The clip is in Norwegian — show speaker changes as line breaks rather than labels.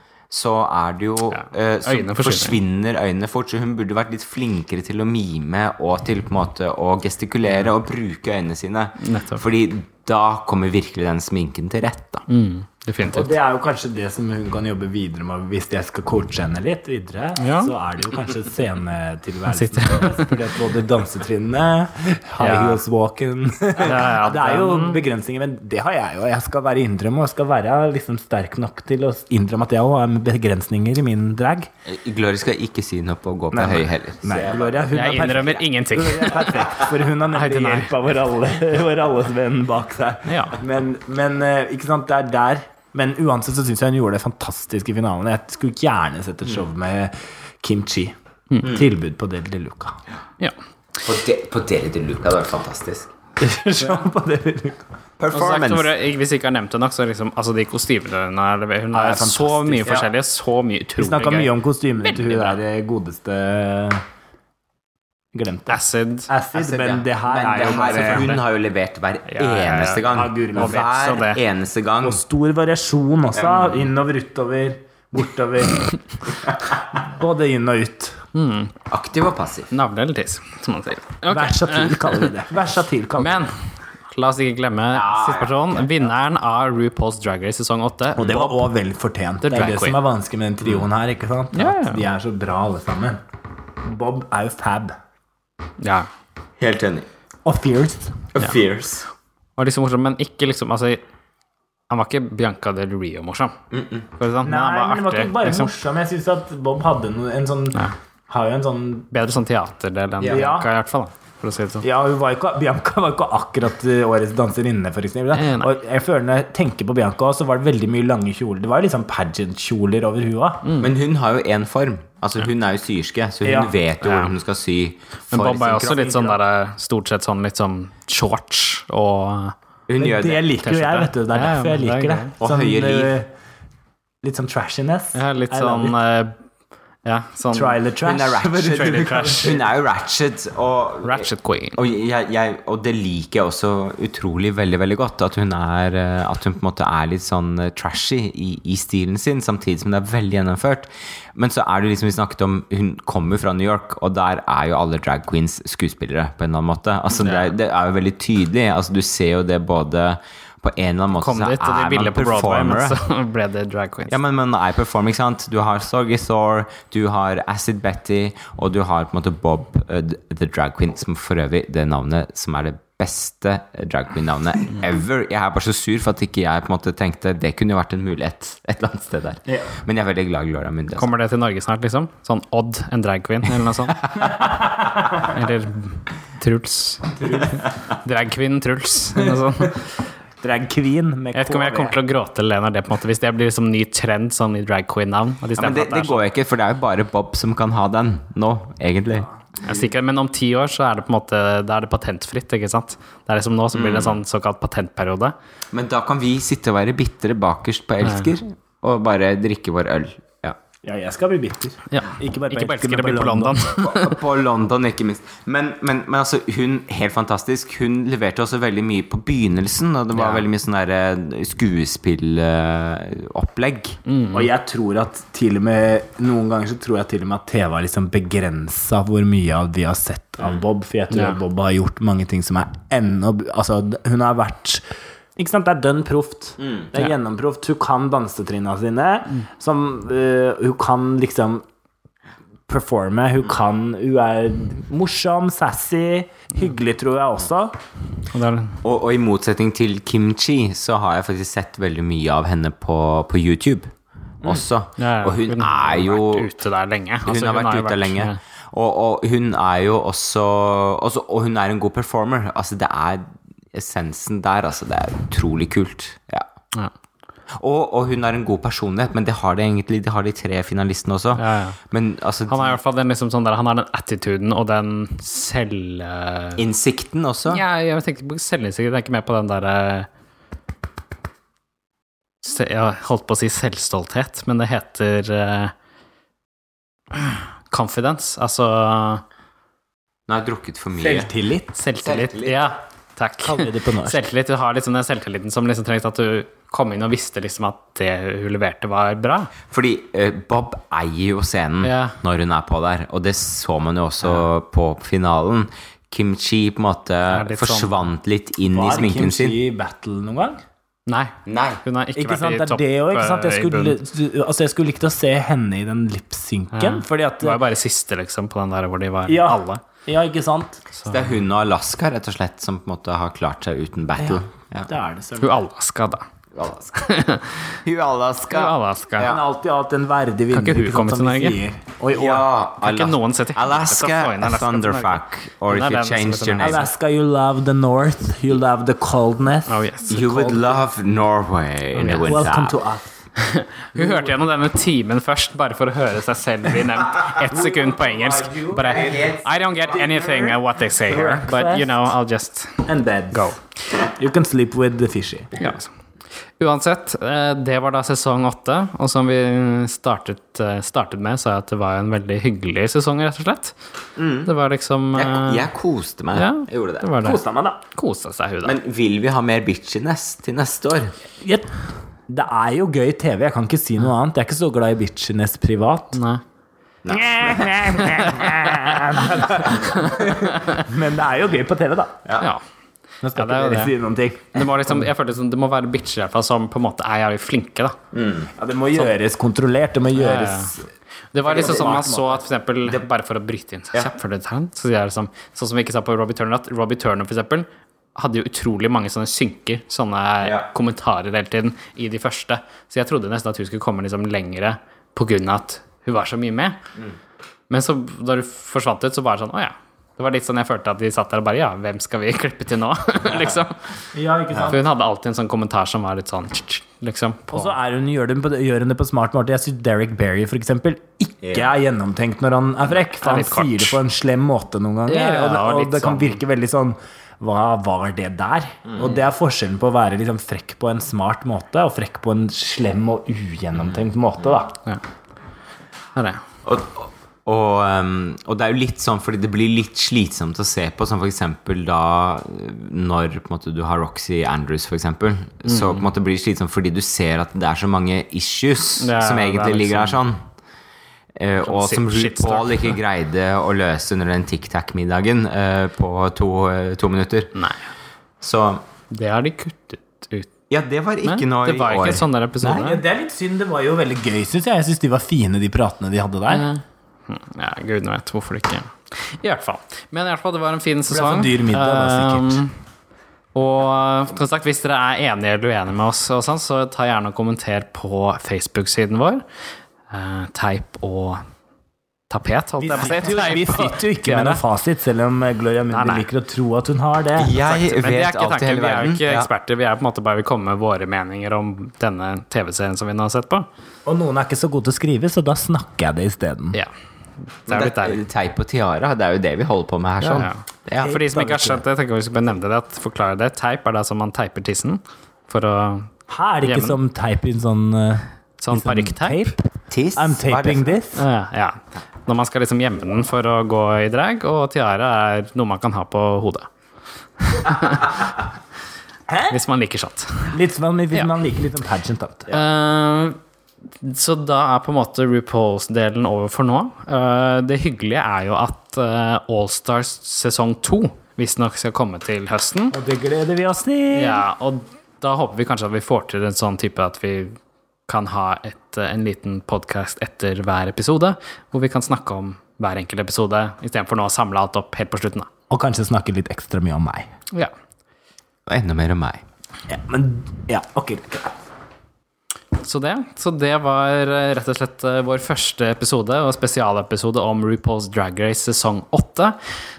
så er det jo
Ja.
eh, Så
Øynene forsvinner.
forsvinner øynene fort. Så hun burde vært litt flinkere til å mime og til på en måte å gestikulere og bruke øynene sine.
Nettopp.
Fordi da kommer virkelig den sminken til rett, da.
Mm.
Og det er jo kanskje det som hun kan jobbe videre med hvis jeg skal coache henne litt videre.
Ja.
Så er det jo kanskje scenetilværelsen
For
det Fordi at både dansetrinnene, high heels walken Det er jo begrensninger, men det har jeg jo. Jeg skal være innrømme og skal være liksom sterk nok til å innrømme at jeg òg har begrensninger i min drag.
Gloria skal ikke si noe på å gå på høy heller.
Nei,
jeg-
Gloria, hun
Jeg
er
innrømmer ingenting.
Er perfekt, for hun har nemlig hjelp av vår, alle, vår alles venn bak seg.
Ja.
Men, men eh, ikke sant, det er der Men uansett så syns jeg hun gjorde det fantastisk i finalen. Jeg skulle gjerne sett et show med Kim Chi. Tilbud på Deli de Luca.
Ja.
På, de, på Deli de Luca, det var fantastisk.
show på Deli de Luca.
Sagt,
Performance.
hvor hvis jeg ikke har nevnt det nok, så liksom Altså, de kostymene hun har levert Hun
Ja,
har så
mye
mye
ja.
forskjellige, så mye
Vi
utrolig
snakka mye om kostymene til hun der godeste Glemte.
Acid.
Acid,
Acid
men
ja.
det her
Men
er
det
jo
her-
bare
Hun har jo levert hver
Ja, ja, ja.
eneste gang.
Ja,
Hver
det.
eneste gang.
Og stor variasjon også. Innover, utover, bortover. Både inn og ut.
Aktiv og passiv.
Navle eller tiss, som man sier. Okay.
Versatil kaller vi det. Versatil kaller vi det.
La oss ikke glemme siste person. Vinneren av RuPaul's Drag Race sesong 8.
Og det var òg vel fortjent. Det er det som er vanskelig med den trioen her. ikke sant?
Ja, ja.
At de er så bra alle sammen. Bob er jo fab.
Ja.
Helt enig.
Og fierce.
Fierce.
Og liksom morsom, men ikke liksom Altså, han var ikke Bianca del Rio morsom. Mm -mm. Nei, sånn, men han
men det
var
var ikke bare
Liksom.
morsom. Jeg syns at Bob hadde en sånn Har jo en sånn
Bedre sånn teaterdel enn
Ja.
Bianca, i hvert fall. Da, for å si det sånn.
Ja, hun var ikke, Bianca var ikke akkurat uh, årets danserinne, for eksempel.
Eh.
Og jeg føler når jeg tenker på Bianca, så var det veldig mye lange kjoler. Det var jo liksom pageant-kjoler over hua.
Men hun har jo én form. Altså Hun er jo syerske, så hun
Ja.
vet jo
Ja.
hvordan hun skal sy.
Men Bob er også litt sånn der Stort sett sånn litt sånn shorts og
Hun gjør
det
det.
liker jo jeg, vet du. Det er
Ja,
derfor jeg
er
liker det.
Sånn,
Og høye liv.
uh, Litt sånn trashiness.
Ja, litt sånn eh, Ja, sånn
Trailer trash.
Hun er ratchet.
Trailer trash.
Hun er jo ratchet, og
Ratchet Queen.
Og, jeg, jeg, og det liker jeg også utrolig veldig veldig godt. At hun er eh, At hun på en måte er litt sånn eh, trashy i, i stilen sin, samtidig som det er veldig gjennomført. Men så er det liksom vi snakket om Hun kommer fra New York, og der er jo alle drag queens skuespillere på en eller annen måte. Altså det, er, det er jo veldig tydelig. Altså Du ser jo det både På en eller annen måte
Kom
så
dit, de
er man
på Broadway, men så ble det drag queens.
Ja, men man er performer, ikke sant? Du har Soggy Thor, du har Acid Betty, og du har på en måte Bob uh, The Drag Queen, som for øvrig det navnet som er det beste drag queen-navnet ever. Jeg er bare så sur for at ikke jeg på en måte tenkte det kunne jo vært en mulighet et eller annet sted der.
Ja.
Men jeg er veldig glad i Gloria Mundi.
Kommer det til Norge snart, liksom? Sånn Odd, en drag queen, eller noe sånt? eller Truls. Drag queen Truls, eller noe sånt.
Drag queen med
Jeg vet ikke om jeg kommer til å gråte eller le det på en måte Hvis det blir liksom ny trend, sånn i drag queen-navn.
Ja, men det,
for
det
er sånn-
går jo ikke, for det er jo bare Bob som kan ha den nå, egentlig.
Ja, er sikker, men om ti år så er det på en måte Da er det patentfritt, ikke sant? Det er liksom nå så blir det en sånn såkalt patentperiode.
Men da kan vi sitte og være bitre bakerst på Elsker, og bare drikke vår øl. Ja.
Jeg skal bli bitter.
Ja.
Ikke bare på
Ikke bare
Elsker,
elsker
men
på London.
på, på London, ikke minst. Men, men, men altså, hun helt fantastisk. Hun leverte også veldig mye på begynnelsen, og det var
Ja.
veldig mye sånn derre skuespillopplegg.
Og jeg tror at til og med Noen ganger så tror jeg til og med at TV har liksom begrensa hvor mye av vi har sett av Bob. For jeg tror
Ja.
at Bob har gjort mange ting som er ennå Altså, hun har vært ikke sant, Det er dønn proft. Det er
Ja.
gjennomproft. Hun kan dansetrinna sine. Som uh, Hun kan liksom performe. Hun kan Hun er morsom, sassy, hyggelig, tror jeg også.
Og
Og, og i motsetning til Kim Chi, så har jeg faktisk sett veldig mye av henne på, på YouTube også.
ja,
Og hun
hun,
er jo Hun har
vært ute der lenge.
Hun
Altså,
har vært
jo
ute lenge. Og, og hun er jo også, også Og hun er en god performer. Altså, det er essensen der, altså. Det er utrolig kult. Ja.
Ja.
Og, og hun har en god personlighet, men det har de egentlig de har de tre finalistene også.
Ja, ja.
Men altså
Han har i hvert fall den liksom sånn der Han har den attituden og den selv...
Innsikten også.
Ja, jeg tenker på selvinnsikt. Jeg ikke mer på den derre se- Jeg holdt på å si selvstolthet, men det heter uh, confidence. Altså
Nå har jeg drukket for mye.
Selvtillit,
selvtillit.
Selvtillit.
Ja, takk. Selvtillit. Du har liksom den selvtilliten som liksom trengte at du kom inn og visste liksom at det hun leverte, var bra.
Fordi eh, Bob eier jo scenen
Ja.
når hun er på der, og det så man jo også på finalen. Kim Chi på en måte
litt sånn-
forsvant litt inn i
Var Kim
sminken sin.
Chi i battle noen gang?
Nei.
Nei.
Hun har ikke,
Ikke
vært
sant?
i
er
topp
det òg, ikke sant.
eh,
Jeg skulle, altså, jeg skulle likt å se henne i den lipsynken, fordi at
Det var jo bare siste, liksom, på den der hvor de var
Ja.
alle.
Ja, ikke sant?
Så det er hun og Alaska rett og slett som på en måte har klart seg uten battle. Ja.
Det er det, selv.
Hun Alaska, da.
Alaska. Hun Alaska.
Hun Alaska.
Hun har alltid hatt en verdig vinner.
ikke hun komme til Norge?
sier. Og i år
Ja,
Kan ikke noen se til
Alaska,
Alaska
thunderfuck. Or if you
heter
your name.
Alaska, you love the north, you love the coldness.
Oh, yes.
You would love Norway in the
yes.
winter.
Welcome to us.
Hun hørte gjennom denne timen først, bare for å høre seg selv bli nevnt ett sekund på engelsk. Bare I don't get anything of what they say here, but you know, I'll just go.
You can sleep with the fishy.
Ja, altså. Uansett, eh, det var da sesong åtte, og som vi startet, eh, startet med, sa jeg at det var en veldig hyggelig sesong, rett og slett. Det var liksom
Jeg,
eh,
jeg koste meg.
Ja,
Jeg gjorde det.
det det.
Kosa meg, da.
Kosa seg, hun, da.
Men vil vi ha mer bitchiness til neste år?
Jeg- Det er jo gøy TV, jeg kan ikke si noe annet. Jeg er ikke så glad i bitchiness privat.
Nei.
Men det er jo gøy på TV, da.
Ja.
Nå skal
Ja, det
ikke dere si noen ting.
Det må, liksom, jeg følte liksom, det må være bitcher i hvert fall som på en måte er jævlig flinke, da.
Ja, det må gjøres kontrollert. Det må gjøres
Det var liksom sånn man så at for eksempel, Bare for å bryte inn så, så det er liksom, Sånn som vi ikke sa på Robbie Turner, at Robbie Turner for eksempel hadde jo utrolig mange sånne synker, sånne
Ja.
kommentarer hele tiden, i de første. Så jeg trodde nesten at hun skulle komme liksom lengre av at hun var så mye med. Men så da hun forsvant ut, så var det sånn Å ja. Det var litt sånn jeg følte at de satt der og bare Ja, hvem skal vi klippe til nå? liksom.
Ja, ikke sant?
For hun hadde alltid en sånn kommentar som var litt sånn liksom. På,
Og så er hun, gjør, hun på, gjør hun det på smart måte. Jeg syns Derek Berry for eksempel ikke
Ja.
er gjennomtenkt når han er frekk. For
er
han sier det på en slem måte noen ganger.
Ja, ja,
og det,
og
og det kan
sånn-
virke veldig sånn Hva var det der? Og det er forskjellen på å være liksom frekk på en smart måte og frekk på en slem og ugjennomtenkt måte. da
det er det.
Og, og, um, og det er jo litt sånn fordi det blir litt slitsomt å se på, som for eksempel da når på en måte, du har Roxy Andrews, for eksempel. Så på en måte blir det slitsomt fordi du ser at det er så mange issues
er-
som egentlig ligger der
liksom-
sånn. Eh, og som. RuPaul ikke greide å løse under den Tic Tac-middagen uh, på to, uh, to minutter.
Nei.
Så
Det har de kuttet ut.
ja, det var ikke
Nei,
noe
det var
i år.
ikke en sånn der episode.
Nei, det er litt synd. Det var jo veldig gøy, syns jeg. Jeg syns de var fine, de pratene de hadde der.
Ja, gudene vet hvorfor det ikke I hvert fall. Men i hvert fall, det var en fin
ble for
sesong.
dyr middag, da, sikkert.
Um, og som sagt, hvis dere er enige eller uenige med oss, og sånn, så ta gjerne og kommenter på Facebook-siden vår. Uh, teip og tapet, holdt
Vi
jeg på å si.
vi sitter jo ikke med noen fasit, selv om eh, Gloria Mundi liker å tro at hun har det.
Jeg
Men det er
vet
ikke
alt i
tanken.
hele
Vi er jo
verden.
ikke
Ja.
eksperter. Vi er på en måte bare vil komme med våre meninger om denne TV-serien som vi nå har sett på.
Og noen er ikke så gode til å skrive, så da snakker jeg det isteden.
Ja. Det er litt
er teip og tiara, det er jo det vi holder på med her. sånn
Ja,
Ja.
For de som ikke har skjønt det, jeg tenker vi skal bare nevne det, at forklare det. Teip er da som man teiper tissen for å
Her er det ikke
Hjemme.
som teip En sånn uh,
Sånn
liksom
parykkteip.
tape.
Tiss,
I'm taping this.
Uh, ja. Når man skal liksom gjemme den for å gå i drag, og tiara er noe man kan ha på hodet. Hvis man liker sånt.
Litt som hvis
Ja.
man liker litt om pageant. Da. vet.
Eh, så da er på en måte RuPaul's-delen over for nå. Uh, det hyggelige er jo at uh, Allstars sesong to visstnok skal komme til høsten.
Og det gleder vi oss til.
Ja, og da håper vi kanskje at vi får til en sånn type at vi kan ha et, eh, en liten podkast etter hver episode, hvor vi kan snakke om hver enkelt episode, istedenfor nå å samle alt opp helt på slutten. Da.
Og kanskje snakke litt ekstra mye om meg.
Ja.
Og enda mer om meg.
Ja, men ja, ok.
Så det, så det var eh, rett og slett eh, vår første episode og spesialepisode om RuPaul's Drag Race sesong 8.